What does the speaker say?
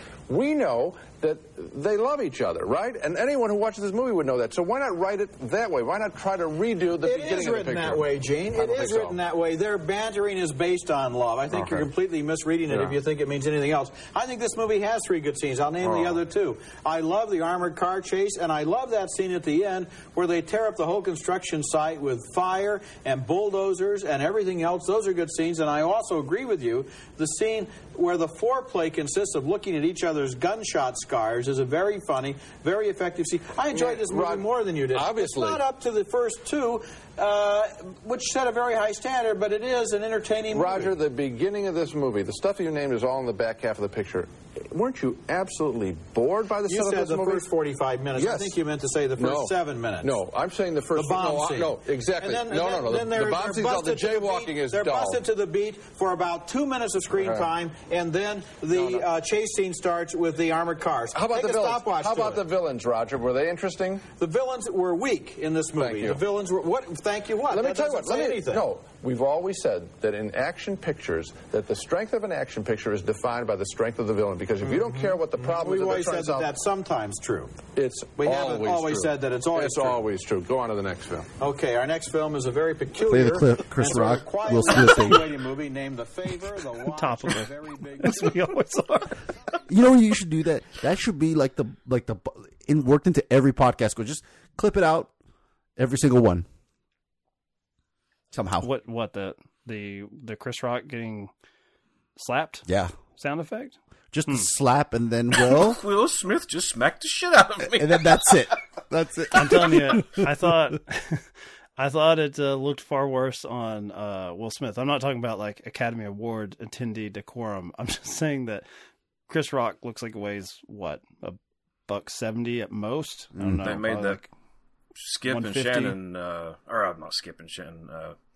we know that they love each other, right? And anyone who watches this movie would know that. So why not write it that way? Why not try to redo the It beginning of the picture? It is written that way, Gene. It is It don't is think so. written that way. Their bantering is based on love. I think you're completely misreading it Yeah. if you think it means anything else. I think this movie has three good scenes. I'll name the Oh. other two. I love the armored car chase, and I love that scene at the end where they tear up the whole construction site with fire and bulldozers and everything else. Those are good scenes, and I also agree with you. The scene where the foreplay consists of looking at each other's gunshot scars is a very funny, very effective scene. I enjoyed this movie Rod, more than you did. obviously. It's not up to the first two, uh, which set a very high standard, but it is an entertaining movie. Roger, the beginning of this movie, the stuff you named is all in the back half of the picture. Weren't you absolutely bored by the You setup said of the movie? first 45 minutes. Yes. I think you meant to say the first No. seven minutes. No, I'm saying the first the bomb no, scene. no, exactly. And then, no, and no, no. then The, they're, the bomb scene's all the jaywalking beat. is They're dull. busted to the beat for about two minutes of screen Uh-huh. time, and then the Uh, chase scene starts with the armored cars. How about Take the villains? stopwatch How about it. the villains, Roger? Were they interesting? The villains were weak in this movie. The villains were what? Thank you. What? Let me tell you what. Let me, anything. no, we've always said that in action pictures, that the strength of an action picture is defined by the strength of the villain. Because if you don't care what the problem Mm-hmm. We've is, always that said that to that's sometimes true. it's We always haven't always true. said that it's always It's true. always true. Go on to the next film. Okay, our next film is a very peculiar Play the clip, Chris and sort of Rock, quietly Will Smith thing. insinuating movie named The Favor, The Watch, Topical. a very big As we always are. You know, you should do that. That should be like the like the in worked into every podcast. Go just clip it out, every single one. Somehow, What? What the the the Chris Rock getting slapped yeah, sound effect? just a slap and then well, Will Smith just smacked the shit out of me. and then that's it. That's it. I'm telling you, I thought, I thought it uh, looked far worse on uh, Will Smith. I'm not talking about like Academy Award attendee decorum. I'm just saying that Chris Rock looks like he weighs what a buck seventy at most. I don't know. they made that like Skip and Shannon, uh, or uh, not Skip and Shannon, uh,